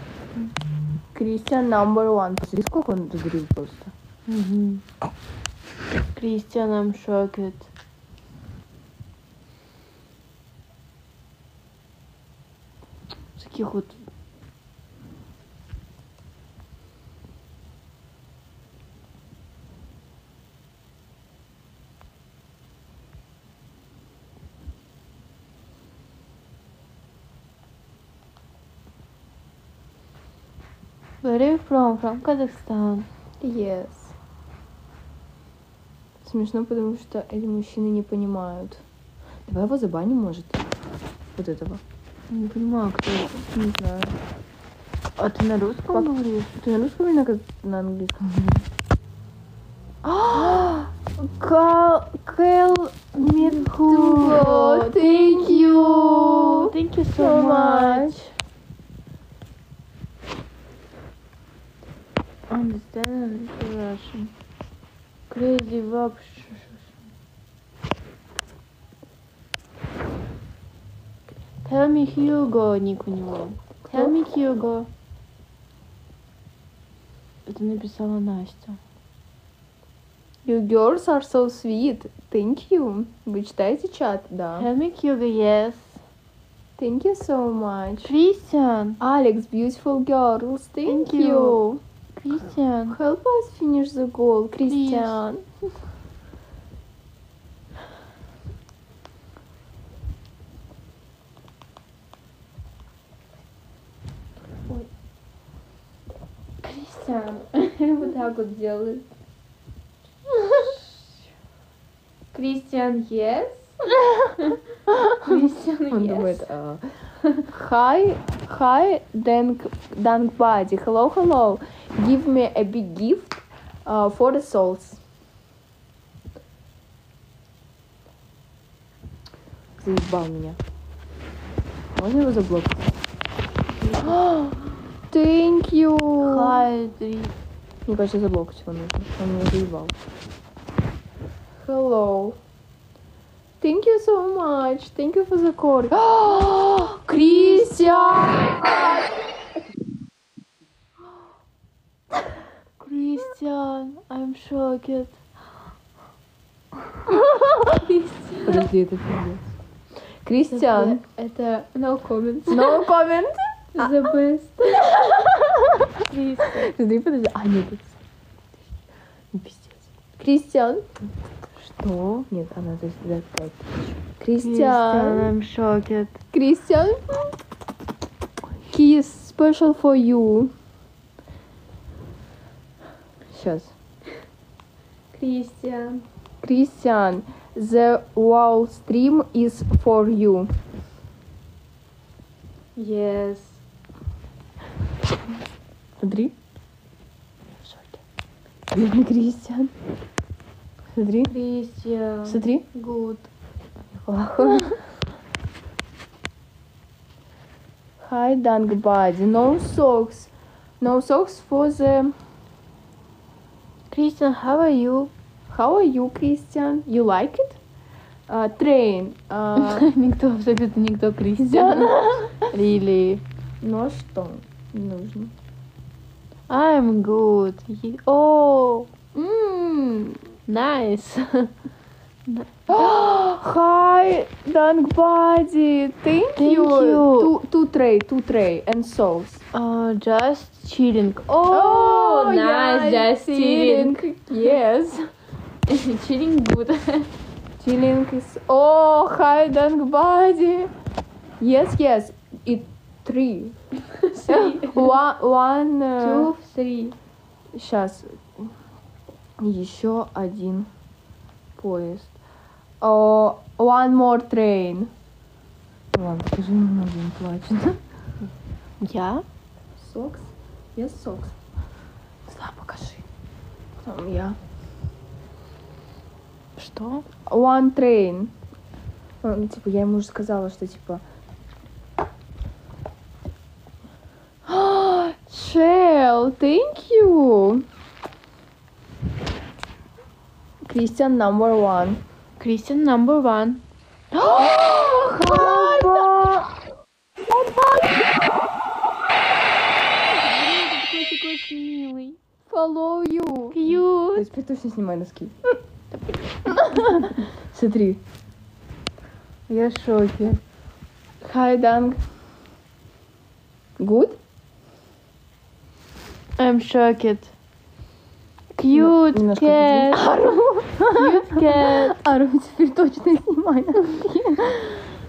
Кристиан number one. Посмотри, сколько он разрил просто. Угу. Кристиан, I'm shocked. Таких вот Where are you from? From Kazakhstan. Yes. Смешно, потому что эти мужчины не понимают. Давай его забаним, может. Вот этого. Не понимаю, кто это. Не знаю. А ты на русском Как- говоришь? Ты на русском или на, на английском? Кал... Кэл... Медху. Thank you. Thank you so much. much. Understand Russian. Crazy вообще. Tell me Hugo, ник у него. Tell me Hugo. Это написала Настя. You girls are so sweet. Thank you. Вы читаете чат? Да. Tell me Hugo, yes. Thank you so much. Christian. Alex, beautiful girls. Thank, Thank you. you. Christian. Help us finish the goal, Christian. Ой. Кристиан, вот так вот делает. Кристиан, yes? Он yes. думает, а, hi, hi, Dank, Dank Buddy, hello, hello, give me a big gift uh, for the souls. Заебал меня. Можно его заблокать? Thank you. Hi, три. Мне кажется, заблокать его нужно. Он меня заебал. Hello. Thank you so much. Thank you for the call. Кристиан! Christian, I'm shocked. Подожди, это пиздец. Кристиан. Это no comments. No comment. The best. Christian. Подожди, подожди. А, нет, это... Ну, Пиздец. Кристиан. Что? Нет, она здесь да, пять тысяч. Кристиан. I'm shocked. Кристиан. He is special for you. Сейчас. Christian. Кристиан, the wow stream is for you. Yes. Смотри. Бедный Кристиан. Смотри. Christian. Смотри. Good. Hi, Dunk Buddy. No socks. No socks for the... Christian, how are you? How are you, Christian? You like it? Uh, train. Uh, никто, абсолютно никто Christian. really. ну а что? Нужно. I'm good. Oh, М. nice. Hi, Buddy. Thank, Thank you. Two, two tray, two tray and sauce. Uh, just chilling. Oh, nice. yeah, just chilling. Yes. chilling good. Chilling is. Oh, hi, Dunk Buddy. Yes, yes. It three. one, one. uh, Two, three. Сейчас. Еще один поезд. О, one more train. Ну Ладно, покажи немного, он плачет. Я? Сокс? Yes, сокс. Я. Что? One train. Ну, типа, я ему уже сказала, что типа... Shell, thank you. Christian number one. Christian number one. Hi, Теперь точно снимай носки. Смотри. Я в шоке. Hi, Dank. Good? I'm shocked. Cute немножко cat. Cute cat. Ару, теперь точно снимай носки.